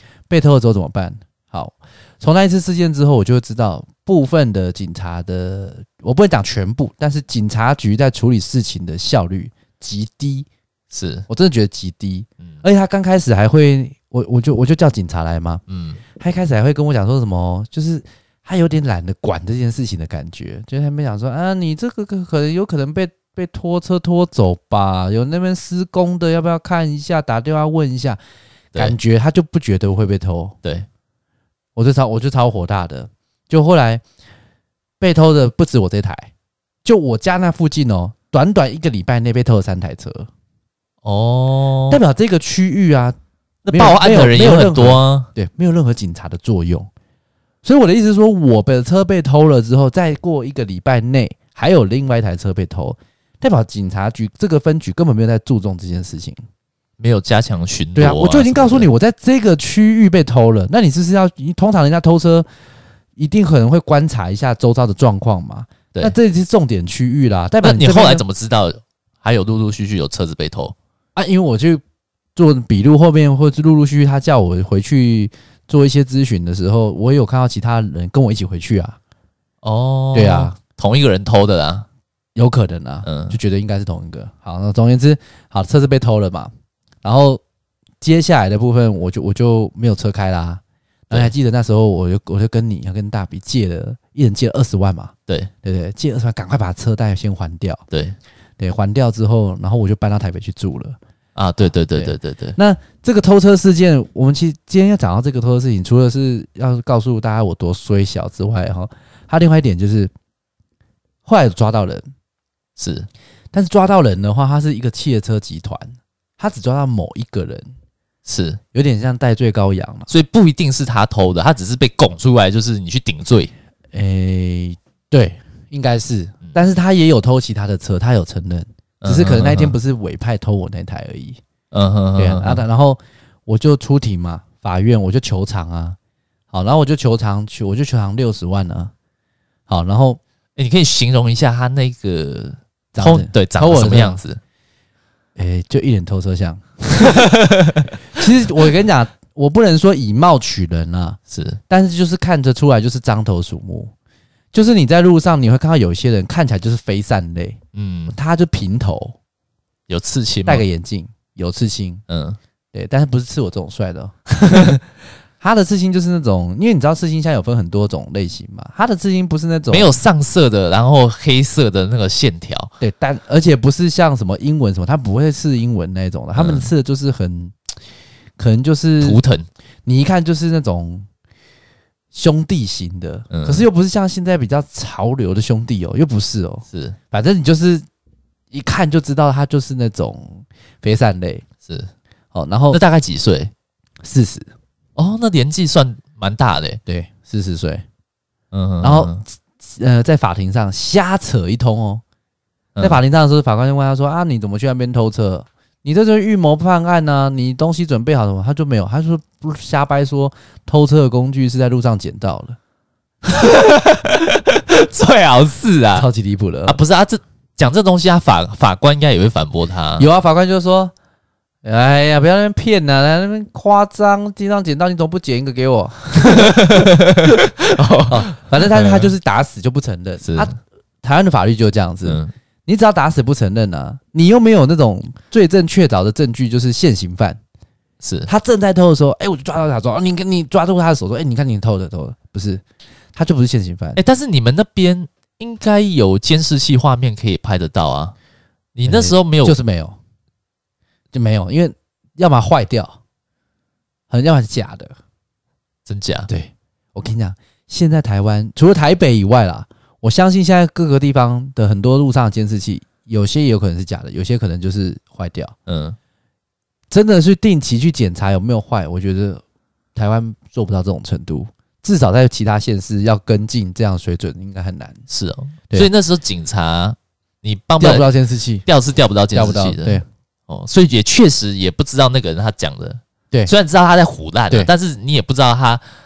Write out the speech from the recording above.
被偷了之后怎么办？好，从那一次事件之后，我就知道部分的警察的，我不会讲全部，但是警察局在处理事情的效率极低，是，我真的觉得极低。嗯而且他刚开始还会，我我就我就叫警察来嘛，嗯，他一开始还会跟我讲说什么，就是他有点懒得管这件事情的感觉，就是他们讲说啊，你这个可可能有可能被被拖车拖走吧，有那边施工的，要不要看一下，打电话问一下，对感觉他就不觉得会被偷，对，我就超我就超火大的，就后来被偷的不止我这台，就我家那附近哦，短短一个礼拜内被偷了三台车，哦，代表这个区域啊，那没有报案的人没也有很多啊，对，没有任何警察的作用。所以我的意思是说，我的车被偷了之后，再过一个礼拜内，还有另外一台车被偷，代表警察局这个分局根本没有在注重这件事情。没有加强巡逻、对啊，我就已经告诉你，我在这个区域被偷了，那你是不是要？你通常人家偷车，一定可能会观察一下周遭的状况嘛。对那这里是重点区域啦，代什么表的。那你后来么怎么知道还有陆陆续续有车子被偷？啊？因为我去做笔录，后面或是陆陆续续他叫我回去做一些咨询的时候，我也有看到其他人跟我一起回去啊。哦，对啊，同一个人偷的啦。有可能啊，嗯就觉得应该是同一个。好，那总而言之，好，车子被偷了嘛，然后接下来的部分，我就我就没有车开啦。然后你还记得那时候，我就我就跟你，还跟大比借了，一人借了二十万嘛，对对不对？借二十万，赶快把车贷先还掉。对对，还掉之后，然后我就搬到台北去住了。啊，对对对对对对对，那这个偷车事件，我们其实今天要讲到这个偷车事情，除了是要告诉大家我多衰小之外，哈，还有另外一点就是，后来有抓到人，是但是抓到人的话，他是一个汽车集团，他只抓到某一个人，是，有点像戴罪羔羊嘛。所以不一定是他偷的，他只是被拱出来，就是你去顶罪。诶、对，应该是嗯，但是他也有偷其他的车，他有承认，只是可能那一天不是委派偷我那台而已。嗯哼，嗯哼，对啊，嗯然后然后我就出庭嘛，法院我就求偿啊，好，然后我就求偿去，我就求偿六十万啊，好，然后诶你可以形容一下他那个长偷得啊对长偷得我什么的样子？诶、就一脸偷车相。 其实我跟你讲，我不能说以貌取人啊，是但是就是看着出来就是獐头鼠目，就是你在路上你会看到有些人看起来就是非善类，嗯，他就平头，有刺青吗戴个眼镜，有刺青，嗯对，但是不是刺我这种帅的哦、 他的刺青就是那种，因为你知道刺青现在有分很多种类型嘛，他的刺青不是那种没有上色的，然后黑色的那个线条，对，但而且不是像什么英文什么，他不会刺英文那种的，他们刺的就是很，可能就是嗯图腾你一看就是那种兄弟型的，嗯可是又不是像现在比较潮流的兄弟哦，又不是哦，是反正你就是一看就知道他就是那种肥善类是。哦。然后那大概几岁？四十，哦，那年纪算蛮大的欸。对，四十岁，嗯，然后呃，在法庭上瞎扯一通哦。在法庭庭上的时候，法官就问他说：“啊，你怎么去那边偷车？你这就是预谋犯案呢、你东西准备好了吗？”他就没有，他就不是瞎掰说偷车的工具是在路上捡到了， 最好是啊超级离谱了啊，不是啊，这讲这东西，他啊法法官应该也会反驳他。有啊，法官就说：“哎呀，不要在那边骗呐、在那边夸张，地上捡到你怎么不捡一个给我？” 哦反正他他就是打死就不承认是。他台湾的法律就是这样子，嗯你只要打死不承认啊，你又没有那种罪证确凿的证据，就是现行犯。是他正在偷的时候，哎、我就抓到他说：“哦，你你抓住他的手说，哎、你看你偷的偷的，不是，他就不是现行犯。哎，但是你们那边应该有监视器画面可以拍得到啊。你那时候没有就是没有，就没有，因为要么坏掉，很要么是假的。真假？对，我跟你讲，现在台湾除了台北以外啦，我相信现在各个地方的很多路上的监视器，有些也有可能是假的，有些可能就是坏掉。嗯，真的去定期去检查有没有坏，我觉得台湾做不到这种程度，至少在其他县市要跟进这样的水准应该很难，是哦，对所以那时候警察你帮调了不到监视器，调是调不到哦监调视不到，器的，对，哦，所以也确实也不知道那个人他讲的，对虽然知道他在胡乱、啊对，但是你也不知道他，